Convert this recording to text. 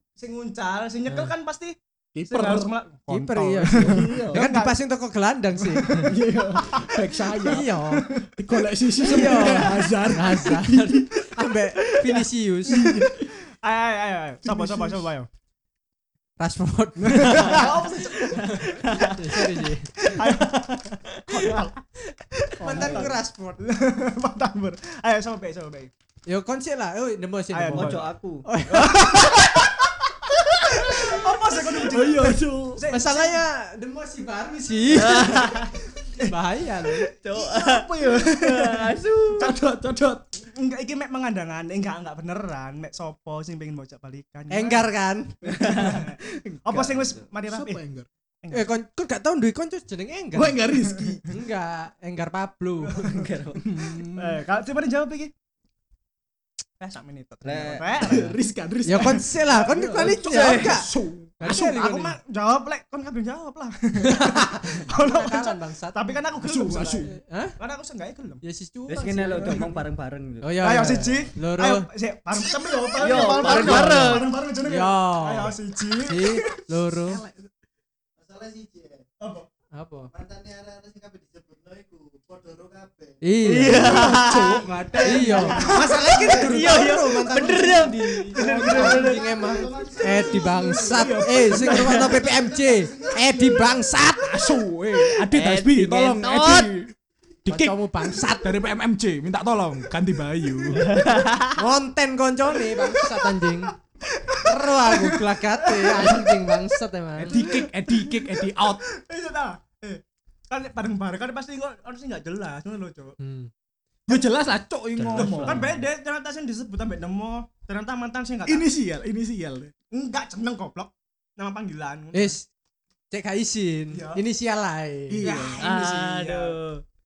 Sing nguncal, sing nyekel Hmm. kan pasti sing Kiper. harus melak. kiper Kontol. iya sih Iya. ya kan dipasing toko gelandang sih Iya. Back saya. iya Golek sisi Iya. sebenarnya Hazard. Hazard ambek Vinicius Ayo, ayo, ayo, ayo. Coba, coba, coba, ayo. Rashford sorry sih mantan ku Rashford Patah ber. Ayo, coba, baik, coba, baik. ya kon sih lah oh nemu sih Ayo, nemu. Ojo. Ojo aku. Apa sih kau Oh iya, Cok. masalahnya nemu si Barmi sih bahaya loh Cok. Apa ya? Asu. Codot, codot. Enggak, iki mek mengandangan, enggak, enggak beneran. Mek sopo sing pengen bocah balikan. enggar kan Apa sing wis mari Siapa rapi? Enggar? eh kon kon gak tau duwe konco jenenge Gue enggar Enggar Rizky. enggak enggar Pablo Eh, kalau coba dijawab iki. Eh, iya. sak menit. Lek. Rizkan, ya Rizkan. kon sih lah kon kan itu jawab gak Asu, aku mah jawab lek, kon kabeh jawab lah. Ono nakalan bangsat Tapi kan aku Asu, gelem. asu. soalnya. Hah? Kan aku sengaja gelem. ya sis cuma Wis ngene lho diomong bareng-bareng. oh ya Ayo siji. loro Ayo, sik, bareng tapi yo, Yo, bareng bareng bareng-bareng. bareng bareng jenenge. Yo. Ayo siji. si loro Masalah sih Cie. Apa? apa Mantannya arah-arah sing kabeh disebutno iku podoro kabeh. iya Cuk, ngate. iya Masalah iki durung Iya, iya. Bener ya. Bener bener bener. anjing emang Iya. Edi bangsat eh sing ngrungokno PPMC Edi bangsat Asu, eh, Adit Hasbi, Edit, tolong Edit. Edi. Dikik. Kancamu bangsat. Dari PMMJ minta tolong ganti Bayu. Konten koncone bangsat anjing. Seru aku gelagate anjing bangsat emang. Edi kick, Edi kick, Edi out. Iya tau. Eh, Kan bareng-bareng kan pasti kok harusnya nggak jelas ngono lho, Cok. Hmm. Ya jelas lah cok yang ngomong. Kan beda ternyata sing disebut ambek nemo, ternyata mantan sing enggak Inisial, inisial. enggak jeneng goblok. Nama panggilan. Is cek gak izin. Iya. Inisial lae. Iya, ini sih, iya. Aduh.